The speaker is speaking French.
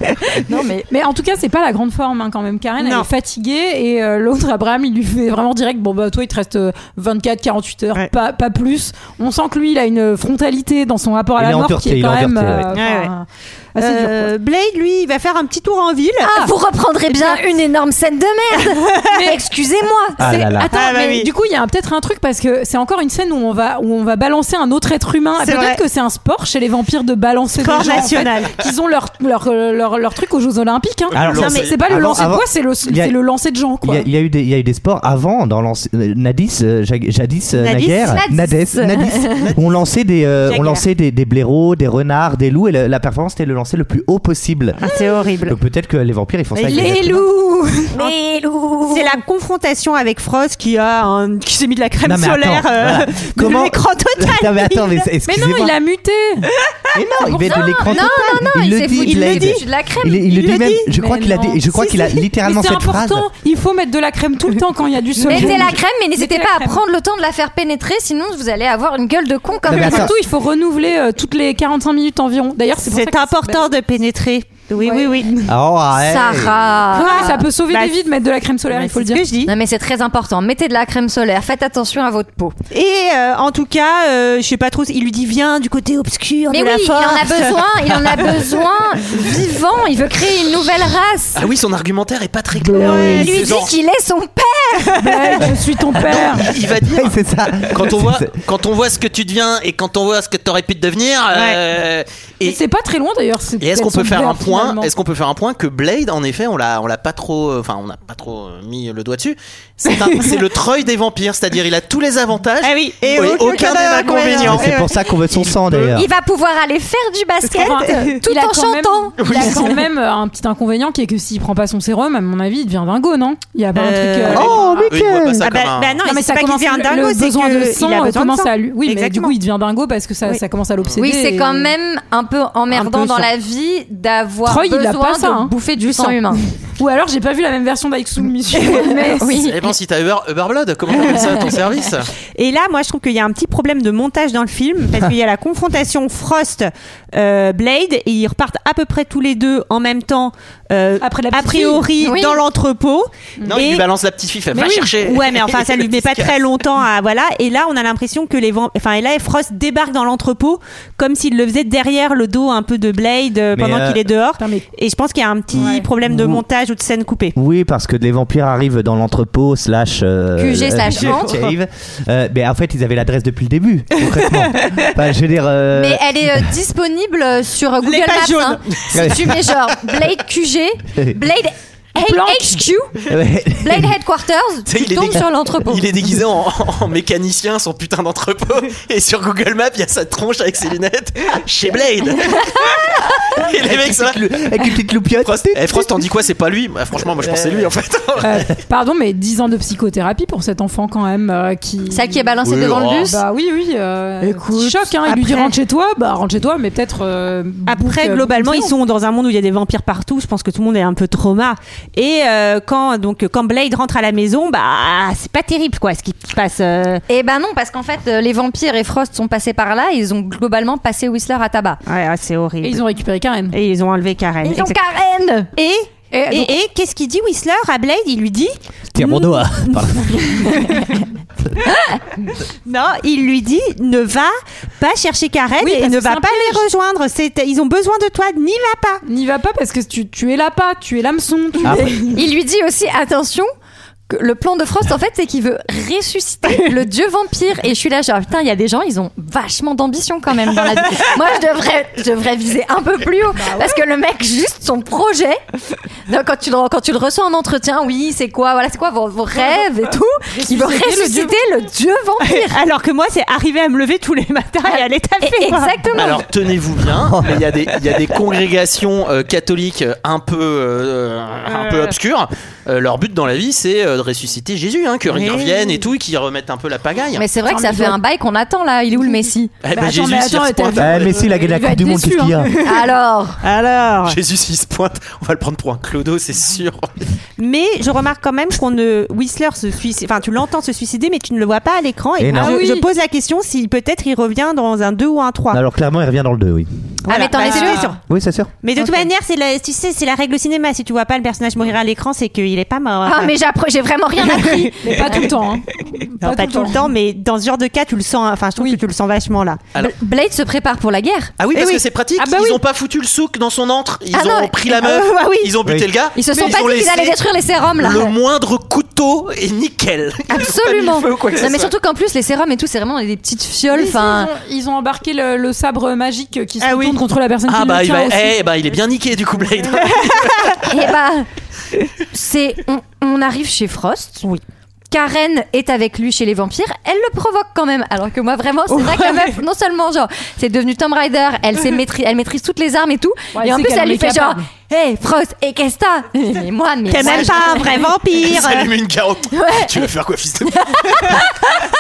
non, mais. Mais en tout cas, c'est pas la grande forme hein, quand même. Karen, elle Non. est fatiguée et euh, l'autre, Abraham, il lui fait vraiment direct Bon, bah, toi, il te reste 24-48 heures, Ouais. pas, pas plus. On sent que lui, il a une frontalité dans son rapport à Il la est mort endurté, qui il est est quand même. endurté, euh, ouais. Ouais, enfin, assez dur, quoi. Euh, Blade, lui, il va faire un petit tour en ville. Ah, vous reprendrez bien une énorme scène de merde. Mais- Excusez-moi. Ah C'est- là là. Attends, Ah bah mais oui. du coup, il y a un- peut-être un truc parce que c'est encore une scène où on va, où on va balancer un autre être humain. C'est vrai. Peut-être que c'est un sport chez les vampires de balancer Sport des gens. en fait, national. qu'ils ont leur, leur, leur, leur truc aux Jeux Olympiques. hein. Alors, Non, mais c'est pas le avant- lancer de avant- poids, c'est le, il y a- c'est le lancer de gens. Il Quoi. y, a, il y a eu des, il y a eu des sports avant, dans l'anci- euh, Nadis, euh, jag- jadis, euh, Nadis. naguère, Nadès, Nadis. Nadis, où on lançait, des, euh, on Jaguar. lançait des, des blaireaux, des renards, des loups, et le- la performance était de le lancer le plus haut possible. Ah, c'est horrible. Donc peut-être que les vampires, ils font ça. avec Les êtres humains. loups ah. Mais C'est la confrontation avec Frost qui a un- qui s'est mis de la crème Non, mais attends, solaire. voilà. Comment- Comment l'écran total. Non mais attends, mais Mais non, excusez-moi. il a muté. Mais non, il met de l'écran non, total. non, il, le s'est dit, foutu Blade. du- de la crème. Il, il le Il dit le même. dit. Je crois Mais qu'il a, non. dit- je crois Si, qu'il a si. littéralement Mais c'est cette phrase. important. Il faut mettre de la crème tout le temps quand il y a du soleil. Mettez la crème, mais Mettez n'hésitez la pas à crème. prendre le temps de la faire pénétrer, sinon vous allez avoir une gueule de con comme Non, mais une attends. Surtout, il faut renouveler euh, toutes les 45 minutes environ. D'ailleurs, c'est pour ça C'est que- important de pénétrer. Oui, oui, oui. Oh, Sarah. Ouais, Ah, ça peut sauver Bah, des vies de mettre de la crème solaire, il faut le dire. Non, mais c'est très important. Mettez de la crème solaire. Faites attention à votre peau. Et euh, en tout cas, euh, je sais pas trop, il lui dit viens du côté obscur Mais de oui, la il en force. a besoin, il en a besoin vivant, il veut créer une nouvelle race. Ah oui, son argumentaire est pas très clair. Il lui C'est dit genre- qu'il est son père. Blake, je suis ton père. il va dire. c'est ça. Quand on, voit, C'est- quand on voit ce que tu deviens et quand on voit ce que tu aurais pu devenir. euh, Et c'est pas très loin d'ailleurs. c'est Et est-ce qu'on peut-être peut son faire un père, point finalement. Est-ce qu'on peut faire un point que Blade, en effet, on l'a, on l'a pas trop, euh, enfin, on n'a pas trop euh, mis le doigt dessus. C'est, un- c'est le treuil des vampires, c'est-à-dire il a tous les avantages Ah et, aucun des inconvénients. Ah, Mais C'est pour ça qu'on veut son sang Ah. d'ailleurs. Il va pouvoir aller faire du basket euh, Parce qu'en fait, tout il a en quand même- chantant. il a quand même euh, un petit inconvénient qui est que s'il prend pas son sérum, à mon avis, il devient dingo, non Il y a pas un Euh, truc. euh, Oh, Ah, eux, ils voient pas ça Ah bah- comme un- bah non, mais c'est pas qu'il commence devient le- dingo, le c'est besoin que de il sang a euh, besoin de commence sang. à lui. Oui, mais du Exactement. coup, il devient dingo parce que ça, ça commence à l'obséder. Oui, c'est et- quand même un peu emmerdant Un peu dans chiant. la vie d'avoir Troy, il a besoin pas ça, de hein. bouffer du Du sang sang. humain. Ou alors, j'ai pas vu la même version d'Aixum mais Ça dépend si t'as Uber, Uber Blood, comment t'appelles ça à ton service Et là, moi, je trouve qu'il y a un petit problème de montage dans le film parce qu'il y a la confrontation Frost euh, Blade et ils repartent à peu près tous les deux en même temps, euh, Après la a petite priori fille. Oui. dans l'entrepôt. Non, Et- il lui balance la petite fille, fait, va oui. chercher. Ouais, mais enfin, ça lui met pas très longtemps à voilà. Et là, on a l'impression que les vents, enfin, et là, Frost débarque dans l'entrepôt comme s'il le faisait derrière le dos un peu de Blade euh, Mais, pendant euh, qu'il est dehors. Putain, mais- Et je pense qu'il y a un petit Ouais. problème de Ouh. montage ou de scène coupée. Oui, parce que les vampires arrivent dans l'entrepôt slash euh, QG slash euh, entre. cave. Euh, mais en fait, ils avaient l'adresse depuis le début. Concrètement. Enfin, je veux dire. euh, Mais elle est euh, disponible euh, sur euh, Google Les pages Maps. hein. Ouais. Si tu mets genre Blade QG, Blade Planque. HQ, ouais. Blade Headquarters, Tu sais, tu il est tombes dé- sur l'entrepôt. Il est déguisé en, en mécanicien, son putain d'entrepôt, et sur Google Maps, il y a sa tronche avec ses lunettes chez Blade. et les mecs, ça. Le- Avec une petite loupiote. Frost, eh, Frost, t'en dis quoi C'est pas lui Bah, Franchement, moi je pensais lui en fait. Euh, pardon, mais 10 ans de psychothérapie pour cet enfant quand même euh, qui. Celle qui est balancée Oui, devant oh. le bus. Bah oui, oui. euh, Écoute, petit choc, hein. Il lui dit après- rentre chez toi, bah rentre chez toi, mais peut-être. euh, boucle- Après, boucle globalement, plus ils long. sont dans un monde où il y a des vampires partout. Je pense que tout le monde est un peu trauma. Et euh, quand donc quand Blade rentre à la maison, bah c'est pas terrible quoi, ce qui se passe. euh. Eh ben non, parce qu'en fait, euh, les vampires et Frost sont passés par là, et ils ont globalement passé Whistler à tabac. Ouais, ouais, c'est horrible. Et ils ont récupéré Karen. Et ils ont enlevé Karen. Ils ont Exact- Karen Et Ah, Et et, donc- et qu'est-ce qu'il dit Whistler à Blade Il lui dit Tire mon doigt. Pardon. non, il lui dit ne va pas chercher Karen Oui, et parce ne que va c'est un pas les rejoindre. C'est ils ont besoin de toi, n'y va pas. N'y va pas parce que tu, tu es là pas, tu es l'hameçon. Ah tu es- Après- Il lui dit aussi attention. que Le plan de Frost, en fait, c'est qu'il veut ressusciter le dieu vampire. Et je suis là, genre, putain, il y a des gens, ils ont vachement d'ambition quand même dans la vie. Moi, je devrais, je devrais viser un peu plus haut. Parce que le mec, juste son projet, donc, quand, tu le, quand tu le reçois en entretien, oui, c'est quoi, voilà, c'est quoi vos, vos rêves et tout. Il veut Ressusciter ressusciter le dieu vampire. Alors que moi, c'est arriver à me lever tous les matins et aller taper. Et- quoi. exactement. Alors tenez-vous bien, mais il y, a des- il y a des congrégations euh, catholiques euh, un peu, euh, un peu obscures. Euh, leur but dans la vie, c'est euh, de ressusciter Jésus, hein, qu'ils Oui. reviennent et tout, et qu'ils remettent un peu la pagaille. Mais c'est vrai que Attends, ça mais fait toi- un bail qu'on attend là. Il est où le Messie Eh ben, Mais attends, Jésus, mais s'il attends, se pointe- t'as- Eh, mais si, il a gagné la Il va Coupe être du Monde, déçu, qu'est-ce qu'il y a hein. Alors Alors. Jésus, s'il se pointe, on va le prendre pour un clodo, c'est sûr. Mais je remarque quand même qu'on ne Whistler se suicide. Enfin, tu l'entends se suicider, mais tu ne le vois pas à l'écran. Et, Et non. je, Ah oui. je pose la question si peut-être il revient dans un 2 ou un 3. Alors clairement, il revient dans le 2, oui. Ah, mais t'en es Voilà. sûr Bah, sûr. Oui, c'est sûr. Mais de toute Ok. manière, c'est la, tu sais, c'est la règle au cinéma. Si tu vois pas le personnage mourir à l'écran, c'est qu'il est pas mort. Ah, mais j'appre- j'ai vraiment rien appris. Mais pas tout le temps. hein. Non, pas, tout le temps, mais dans ce genre de cas, tu le sens. hein. Enfin, je trouve Oui. que tu le sens vachement là. Alors- Blade se prépare pour la guerre. Ah oui, Eh parce oui. que c'est pratique. Ah bah ils oui. ont pas foutu le souk dans son antre. Ils Ah ont non, pris la euh, meuf. bah oui. Ils ont buté Oui. le gars. Ils se sont mais pas ont dit qu'ils laissé allaient détruire les sérums là. Le moindre couteau est nickel. Ils ont pas mis le Absolument. feu ou quoi que ce non, mais soit. surtout qu'en plus les sérums et tout, c'est vraiment des petites fioles. Oui, si, Enfin, ils, ont, ils ont embarqué le, le sabre magique qui se Ah oui. tourne contre la personne Ah qui bah le il, tient va- aussi. eh, bah il est bien niqué du coup Blade. et bah, c'est on, on arrive chez Frost. Oui. Karen est avec lui chez les vampires, elle le provoque quand même. Alors que moi, vraiment, c'est vrai que la meuf, non seulement, genre, c'est devenu Tomb Raider, elle, sait maîtri- elle maîtrise toutes les armes et tout, Ouais, et elle en sait plus, qu'elle elle en lui est fait genre, capable. Hé, Frost, et qu'est-ce que t'as Mais moi, mais. T'es moi, même je- pas un vrai vampire. Ça lui met une carotte. Tu veux faire quoi, fils de